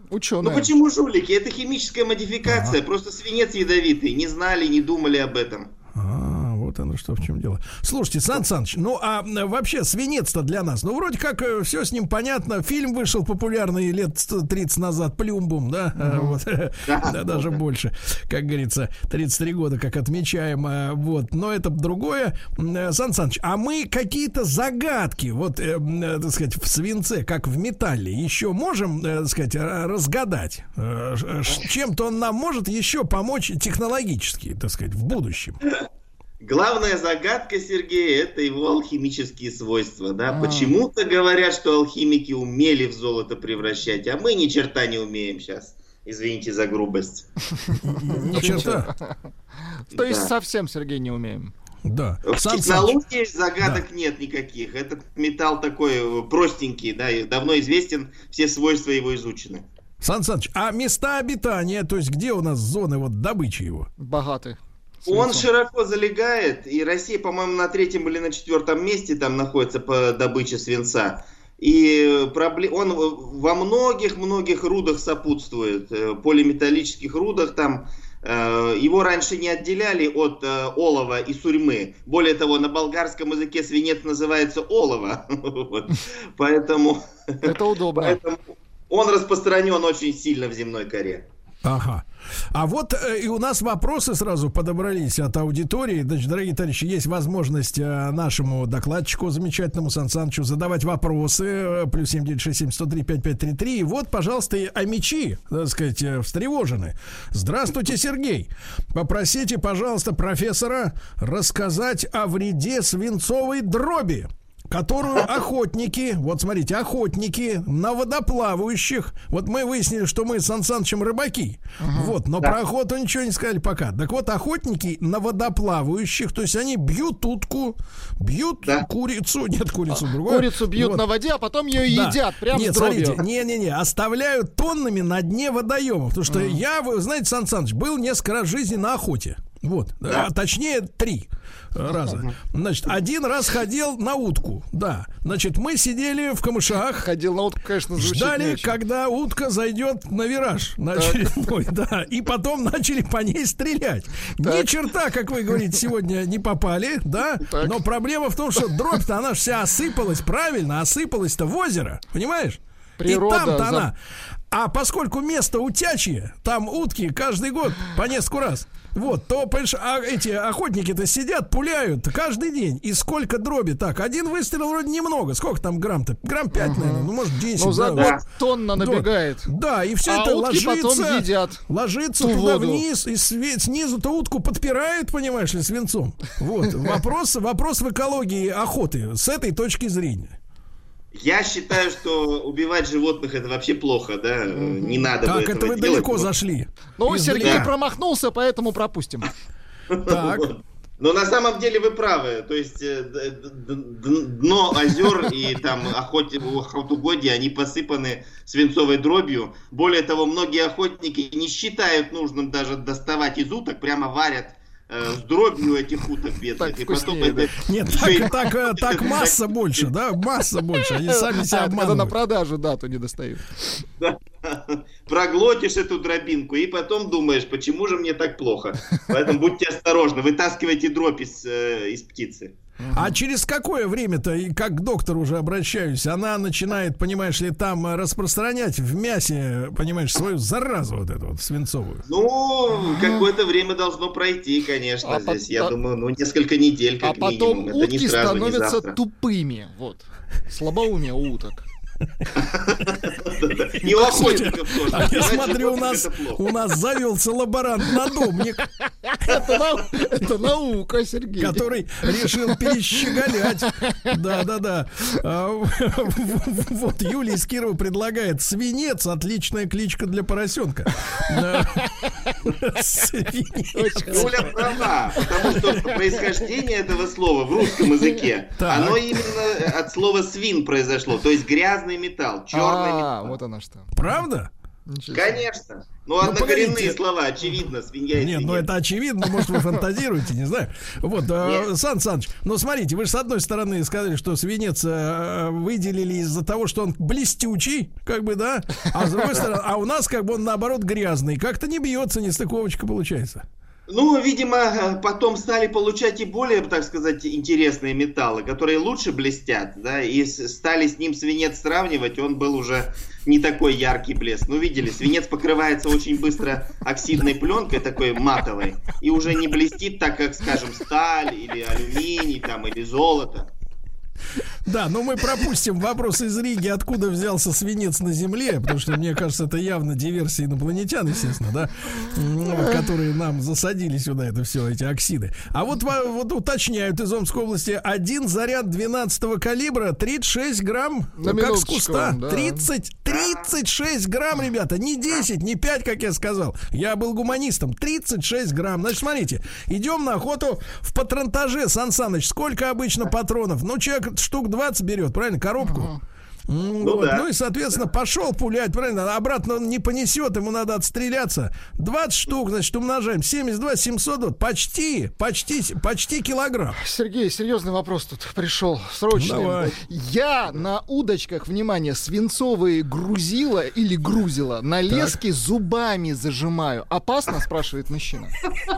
Ну Ученые. почему жулики? Это химическая модификация. Просто свинец ядовитый. Не знали, не думали об этом. А, вот оно что, в чем дело. Слушайте, Сан Саныч, ну а вообще свинец-то для нас, ну вроде как все с ним понятно. Фильм вышел популярный лет 30 назад, Плюмбум, да? А, вот. Да, даже больше, как говорится, 33 года, как отмечаем. а, Вот, но это другое. Э, Сан Саныч, а мы какие-то загадки, вот, э, э, так сказать, в свинце, как в металле, еще можем, э, так сказать, разгадать? Э, Чем-то он нам может еще помочь технологически, так сказать, в будущем. Главная загадка Сергея это его алхимические свойства. Да? А. Почему-то говорят, что алхимики умели в золото превращать, а мы ни черта не умеем сейчас. Извините за грубость. Ни черта. То есть Да. совсем, Сергей, не умеем. Да. В Саныч, технологии загадок нет никаких. Этот металл такой э, простенький, да, и давно известен, все свойства его изучены. Сан Саныч, а места обитания, то есть где у нас зоны вот добычи его? Богаты. Он широко залегает, и Россия, по-моему, на третьем или на четвертом месте там находится по добыче свинца. И пробле- он во многих-многих рудах сопутствует, э, полиметаллических рудах там. э, Его раньше не отделяли от э, олова и сурьмы. Более того, на болгарском языке свинец называется олово. Поэтому, Это удобно. он распространен очень сильно в земной коре. Ага. А вот э, и у нас вопросы сразу подобрались от аудитории. Значит, дорогие товарищи, есть возможность э, нашему докладчику замечательному Сан Санычу задавать вопросы. э, Плюс семь девять шесть семь сто три пять пять три три. И вот, пожалуйста, и амичи, так сказать, э, встревожены. Здравствуйте, Сергей. Попросите, пожалуйста, профессора рассказать о вреде свинцовой дроби которую охотники, вот смотрите, охотники на водоплавающих, вот мы выяснили, что мы с Сан Санычем рыбаки, вот, но про охоту ничего не сказали пока. Так вот, охотники на водоплавающих, то есть они бьют утку, бьют Да. курицу, нет, курицу другую. Курицу бьют Вот. на воде, а потом ее Да. едят прям Нет, с дробью. смотрите, не-не-не, оставляют тоннами на дне водоемов. Потому что я, вы знаете, Сан Саныч, был несколько раз в жизни на охоте. Вот, а, точнее, три раза. Значит, один раз ходил на утку, да. Значит, мы сидели в камышах, Ходил на утку, конечно, ждали, очень. когда утка зайдет на вираж на очередной, да, и потом начали по ней стрелять. Ни Так. черта, как вы говорите, сегодня не попали, да, Так. но проблема в том, что дробь-то она вся осыпалась, правильно, осыпалась-то в озеро, понимаешь? Природа и там-то за- она. А поскольку место утячье, там утки каждый год по несколько раз. Вот, то, понимаешь, а эти охотники-то сидят, пуляют каждый день. И сколько дроби? Так, один выстрел вроде немного. Сколько там грамм-то? Грамм 5, наверное, ну, может, 10. Ну, за да, год тонна Да. набегает. Да, и все А это утки потом ложится, едят ложится ту туда воду. вниз, и све- снизу-то утку подпирает, понимаешь ли, свинцом. Вот, вопрос, вопрос в экологии охоты с этой точки зрения. Я считаю, что убивать животных это вообще плохо, да? Не надо Так, это вы делать. далеко Вот. зашли. Ну, Из- Сергей Да. промахнулся, поэтому пропустим. Так. Но на самом деле вы правы. То есть э, дно озер и там охоте, охотугодья, они посыпаны свинцовой дробью. Более того, многие охотники не считают нужным даже доставать из уток, прямо варят э, с дробью этих уток бедных. Так и потом это... Нет, так, так, э, так масса больше, да, масса больше. Они сами себя А, на обманывают. продажу дату не достают. проглотишь эту дробинку и потом думаешь, почему же мне так плохо. Поэтому будьте осторожны, вытаскивайте дробь из, э, из птицы. А через какое время-то, и как к доктору уже обращаюсь, она начинает, понимаешь ли, там э, распространять в мясе, понимаешь, свою заразу вот эту вот свинцовую. Ну, какое-то время должно пройти, конечно, А здесь. пот- Я а- думаю, ну, несколько недель, А как потом минимум. Это не утки сразу, не становятся завтра. тупыми. Вот. Слабоумие уток. И у охотников тоже. А я смотрю, у нас, у нас завелся лаборант надомник, Это, нау- это наука, Сергей. который решил перещеголять. Да, да, да. Вот Юлия из Кирова предлагает свинец, отличная кличка для поросенка. Юля права, потому что происхождение этого слова в русском языке, оно именно от слова свин произошло, то есть грязный металл, черный А, металл. вот она что. Правда? Ничего. Конечно. Ну, Ну, однокоренные погодите. слова, очевидно, свинья и Нет, ну свинец. это очевидно, может вы фантазируете, не знаю. Вот, э. Сан Саныч, ну смотрите, вы же с одной стороны сказали, что свинец э, выделили из-за того, что он блестючий, как бы, да, а с другой стороны, а у нас как бы он наоборот грязный, как-то не бьется, не стыковочка получается. Ну, видимо, потом стали получать и более, так сказать, интересные металлы, которые лучше блестят, да, и стали с ним свинец сравнивать, он был уже не такой яркий блеск. Ну, видели, свинец покрывается очень быстро оксидной пленкой такой матовой, и уже не блестит так, как, скажем, сталь или алюминий там, или золото. Да, но мы пропустим вопрос из Риги, откуда взялся свинец на Земле, потому что, мне кажется, это явно диверсия инопланетян, естественно, да, которые нам засадили сюда это все, эти оксиды. А вот, во- вот уточняют из Омской области, один заряд 12 калибра, 36 грамм, На как с куста. да. 30, 36 грамм, ребята, не 10, не 5, как я сказал. Я был гуманистом. 36 грамм. Значит, смотрите, идем на охоту в патронтаже, Сан Саныч. Сколько обычно патронов? Ну, человек штук 20 берет, правильно, коробку. М, Ну вот. да. Ну и, соответственно, пошел пулять, правильно, обратно он не понесет, ему надо отстреляться. 20 штук, значит, умножаем. 72, 700, вот, почти, почти, почти килограмм. Сергей, серьезный вопрос тут пришел, срочный. Давай. Я на удочках, внимание, свинцовые грузила или грузила на леске зубами зажимаю. Опасно, спрашивает мужчина.